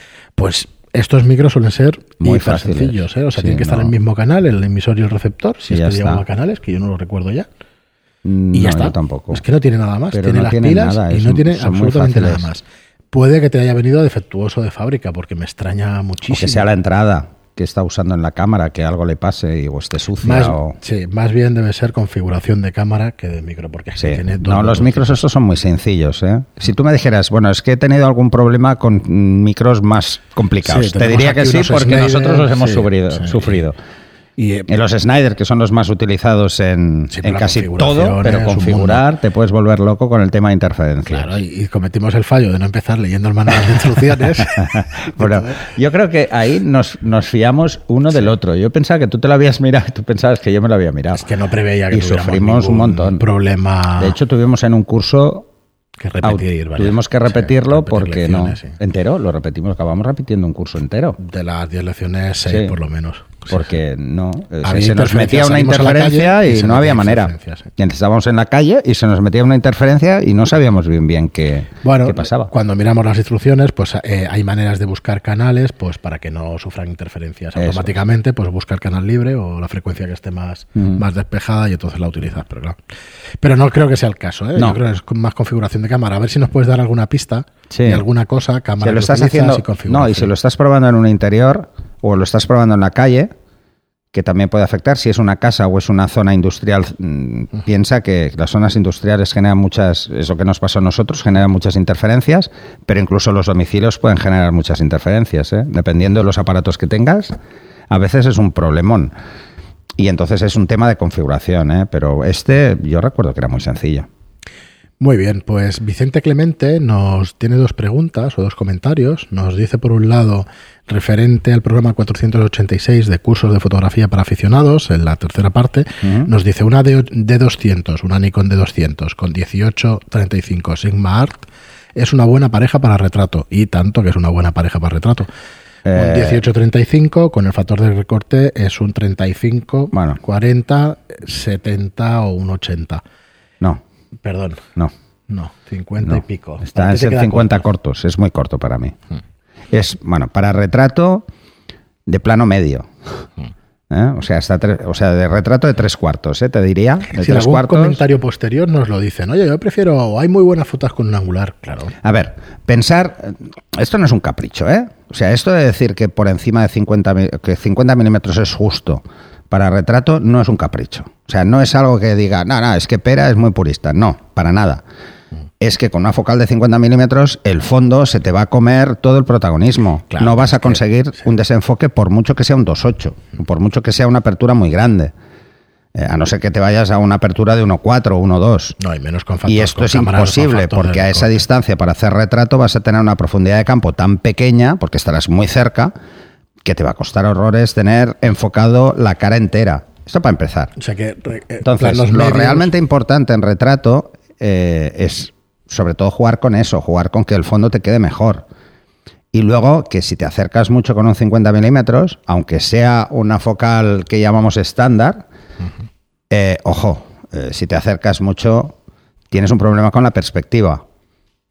Pues estos micros suelen ser muy sencillos, ¿eh? o sea, tienen que estar en el mismo canal, el emisor y el receptor, si es que lleva canales, que yo no lo recuerdo ya. Mm, y ya está. tampoco. Es que no tiene nada más. tiene las pilas y no tiene absolutamente nada más. Puede que te haya venido defectuoso de fábrica, porque me extraña muchísimo. que sea la entrada que está usando en la cámara, que algo le pase y, o esté sucia. o... Sí, más bien debe ser configuración de cámara que de micro, porque tiene No, los micros estos son muy sencillos. ¿eh? Si tú me dijeras, bueno, es que he tenido algún problema con micros más complicados, te diría que sí, porque nosotros los hemos sufrido. Y, eh, los Snyder, que son los más utilizados en, casi todo, pero configurar te puedes volver loco con el tema de interferencia. Claro, y, cometimos el fallo de no empezar leyendo el manual de instrucciones. bueno, yo creo que ahí nos, fiamos uno del otro. Yo pensaba que tú te lo habías mirado y tú pensabas que yo me lo había mirado. Es que no preveía que y sufrimos un montón. Problema. De hecho, tuvimos en un curso que repetir, Tuvimos que repetirlo porque no. Entero, lo repetimos, acabamos repitiendo un curso entero. De las 10 lecciones, 6 por lo menos. Porque no, se nos metía una interferencia y, no había manera. Y estábamos en la calle y se nos metía una interferencia y no sabíamos bien bien qué, qué pasaba. Cuando miramos las instrucciones, pues eh, hay maneras de buscar canales pues para que no sufran interferencias. Automáticamente, pues busca el canal libre o la frecuencia que esté más, más despejada y entonces la utilizas. Pero, claro. pero no creo que sea el caso. ¿eh? Yo creo que es más configuración de cámara. A ver si nos puedes dar alguna pista de alguna cosa, cámara lo estás haciendo, y No, y si lo estás probando en un interior o lo estás probando en la calle, que también puede afectar si es una casa o es una zona industrial. Mm, piensa que las zonas industriales generan muchas, eso que nos pasó a nosotros, generan muchas interferencias, pero incluso los domicilios pueden generar muchas interferencias, ¿eh? dependiendo de los aparatos que tengas. A veces es un problemón. Y entonces es un tema de configuración, ¿eh? pero este yo recuerdo que era muy sencillo. Muy bien, pues Vicente Clemente nos tiene dos preguntas o dos comentarios. Nos dice por un lado, referente al programa 486 de cursos de fotografía para aficionados, en la tercera parte, nos dice una de, 200, una Nikon de 200 con 1835 Sigma Art es una buena pareja para retrato y tanto que es una buena pareja para retrato. Un 1835 eh, con el factor de recorte es un 35, 40, 70 o un 80. No. Perdón. No. No, 50 y pico. Está en 50 cortos, es muy corto para mí. Hmm. Es, bueno, para retrato de plano medio. Hmm. ¿Eh? O, sea, está o sea, de retrato de tres cuartos, ¿eh? te diría. De si algún comentario posterior nos lo dicen, oye, yo prefiero, hay muy buenas fotos con un angular, claro. A ver, pensar, esto no es un capricho, ¿eh? O sea, esto de decir que por encima de 50, que 50 milímetros es justo para retrato no es un capricho. O sea, no es algo que diga, no, no, es que Pera es muy purista. No, para nada. Es que con una focal de 50 milímetros el fondo se te va a comer todo el protagonismo. no vas a conseguir un desenfoque por mucho que sea un 2.8, por mucho que sea una apertura muy grande. Eh, a no ser que te vayas a una apertura de 1.4 o 1.2. No, y menos con Y esto es imposible, porque a esa distancia para hacer retrato vas a tener una profundidad de campo tan pequeña, porque estarás muy cerca, que te va a costar horrores tener enfocado la cara entera. Esto para empezar. O sea que, eh, Entonces, lo realmente importante en retrato eh, es sobre todo jugar con eso, jugar con que el fondo te quede mejor. Y luego que si te acercas mucho con un 50 milímetros, aunque sea una focal que llamamos estándar, eh, ojo, si te acercas mucho, tienes un problema con la perspectiva.